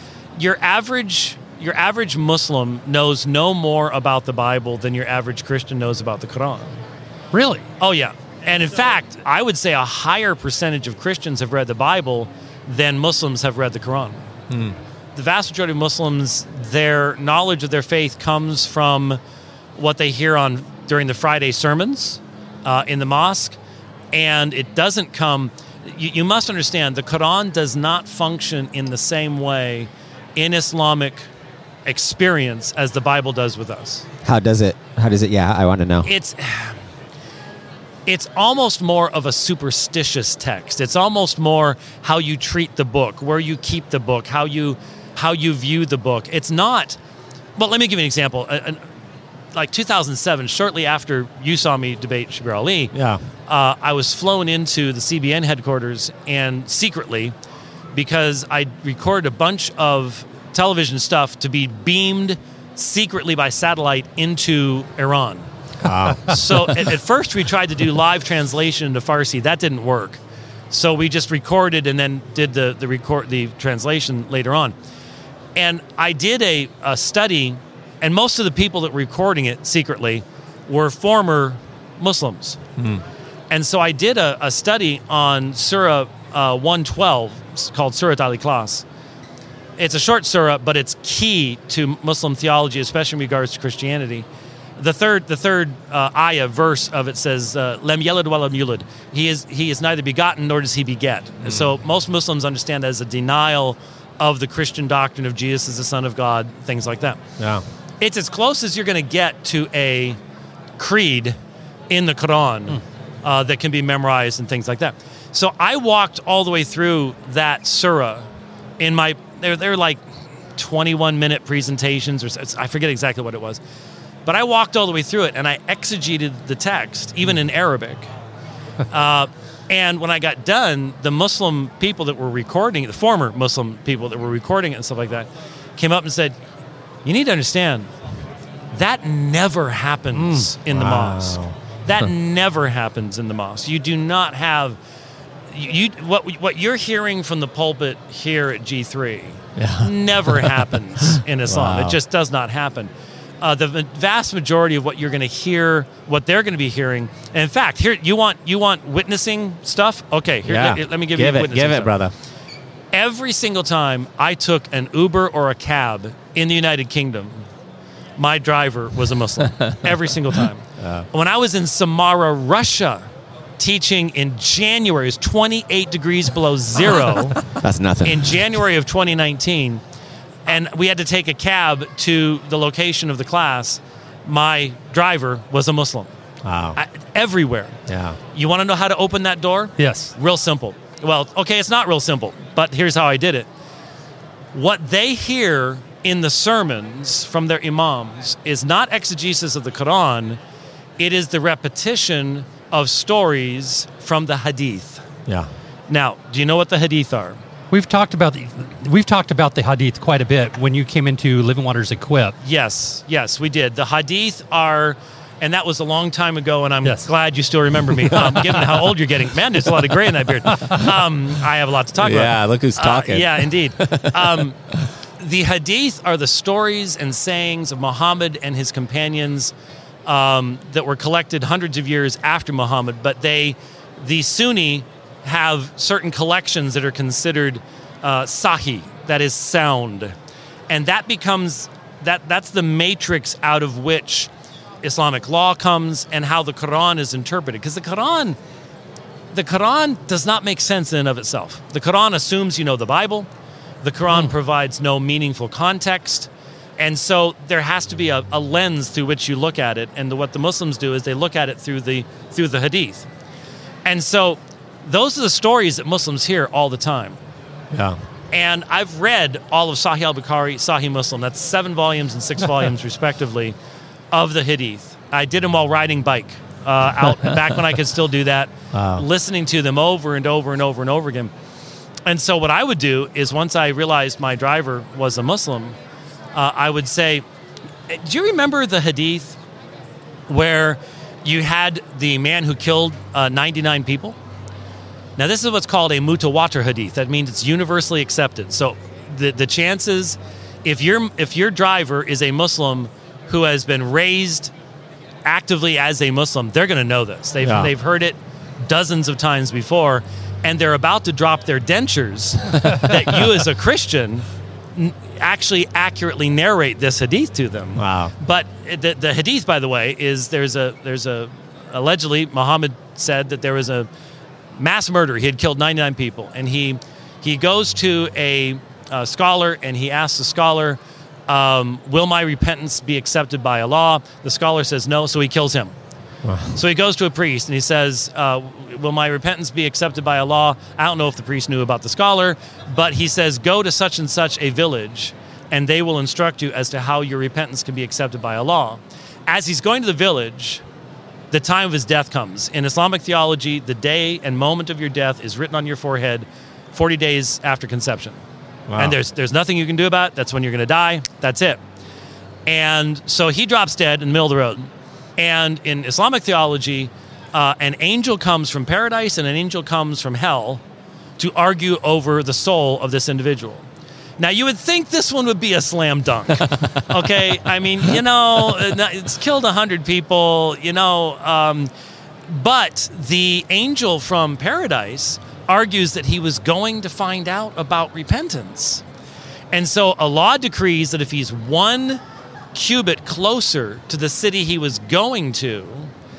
Your average your average Muslim knows no more about the Bible than your average Christian knows about the Quran. Really? Oh yeah, and in fact, I would say a higher percentage of Christians have read the Bible than Muslims have read the Quran. The vast majority of Muslims, their knowledge of their faith comes from what they hear on during the Friday sermons uh, in the mosque, and it doesn't come. You, you must understand the Quran does not function in the same way in Islamic experience as the Bible does with us. How does it? How does it? Yeah, I want to know. It's it's almost more of a superstitious text. It's almost more how you treat the book, where you keep the book, how you how you view the book. It's not. Well, let me give you an example. Like 2007, shortly after you saw me debate Shabir Ali, Yeah. uh, I was flown into the CBN headquarters and secretly, because I recorded a bunch of television stuff to be beamed secretly by satellite into Iran. so at, at first we tried to do live translation into Farsi. That didn't work. So we just recorded and then did the the record the translation later on. And I did a, a study, and most of the people that were recording it secretly were former Muslims. And so I did a, a study on Surah uh, 112 called Surah Al Ikhlas. It's a short surah, but it's key to Muslim theology, especially in regards to Christianity. The third, the third uh, ayah verse of it says, uh, "Lem yelad wa lem yulad." He is he is neither begotten nor does he beget. So most Muslims understand that as a denial of the Christian doctrine of Jesus as the Son of God, things like that Yeah. it's as close as you're going to get to a creed in the Quran uh, that can be memorized and things like that. So I walked all the way through that surah in my they're they're like 21 minute presentations or I forget exactly what it was. But I walked all the way through it and I exegeted the text even in Arabic. Uh, and when I got done, the Muslim people that were recording the former Muslim people that were recording it and stuff like that, came up and said, You need to understand, that never happens in the mosque. That never happens in the mosque. You do not have you, what what you're hearing from the pulpit here at G3 never happens in Islam. Wow. It just does not happen. Uh, the vast majority of what you're going to hear, what they're going to be hearing, and in fact, here you want you want witnessing stuff. Okay, here yeah. let, let me give, give you it. witnessing Give it, stuff brother. every single time I took an Uber or a cab in the United Kingdom, my driver was a Muslim. every single time. When I was in Samara, Russia, teaching in January, it was 28 degrees below zero That's nothing. in January of 2019, and we had to take a cab to the location of the class. My driver was a Muslim. Wow. I, everywhere. yeah. You want to know how to open that door? Yes. Real simple. Well, okay, it's not real simple, but here's how I did it. What they hear in the sermons from their imams is not exegesis of the Quran, it is the repetition of stories from the hadith. Yeah. Now, do you know what the hadith are? We've talked about the we've talked about the hadith quite a bit when you came into Living Waters Equip. Yes, yes, we did. The hadith are, and that was a long time ago, and I'm Yes. glad you still remember me, um, given how old you're getting. Man, there's a lot of gray in that beard. Um, I have a lot to talk about. Yeah, look who's Uh, talking. yeah, indeed. Um, the hadith are the stories and sayings of Muhammad and his companions um, that were collected hundreds of years after Muhammad, but they, the Sunni, have certain collections that are considered uh, sahih, that is sound, and that becomes that that's the matrix out of which Islamic law comes and how the Quran is interpreted. Because the Quran, the Quran does not make sense in and of itself. The Quran assumes you know the Bible. The Quran provides no meaningful context. And so there has to be a, a lens through which you look at it. And the, what the Muslims do is they look at it through the through the Hadith. And so those are the stories that Muslims hear all the time. Yeah. And I've read all of Sahih al Bukhari, Sahih Muslim. That's seven volumes and six volumes, respectively, of the Hadith. I did them while riding bike uh, out back when I could still do that, listening to them over and over and over and over again. And so, what I would do is once I realized my driver was a Muslim, uh, I would say, Do you remember the Hadith where you had the man who killed uh, 99 people? Now, this is what's called a mutawatir hadith. That means it's universally accepted. So, the, the chances, if your if your driver is a Muslim who has been raised actively as a Muslim, they're going to know this. They've Yeah. they've heard it dozens of times before, and they're about to drop their dentures, that you as a Christian actually accurately narrate this hadith to them. Wow. But eh, the, the hadith, by the way, is there's a there's a allegedly Muhammad said that there was a mass murder. He had killed 99 people, and he he goes to a, uh scholar and he asks the scholar, um, "Will my repentance be accepted by Allah?" The scholar says no, so he kills him. So he goes to a priest and he says, uh, Will my repentance be accepted by Allah? I don't know if the priest knew about the scholar, but he says, Go to such and such a village and they will instruct you as to how your repentance can be accepted by Allah. As he's going to the village, the time of his death comes. In Islamic theology, the day and moment of your death is written on your forehead 40 days after conception. Wow. And there's, there's nothing you can do about it. That's when you're going to die. That's it. And so he drops dead in the middle of the road. And in Islamic theology, uh, an angel comes from paradise and an angel comes from hell to argue over the soul of this individual. Now, you would think this one would be a slam dunk. okay? I mean, you know, it's killed 100 people, you know. Um, but the angel from paradise argues that he was going to find out about repentance. And so Allah decrees that if he's one cubit closer to the city he was going to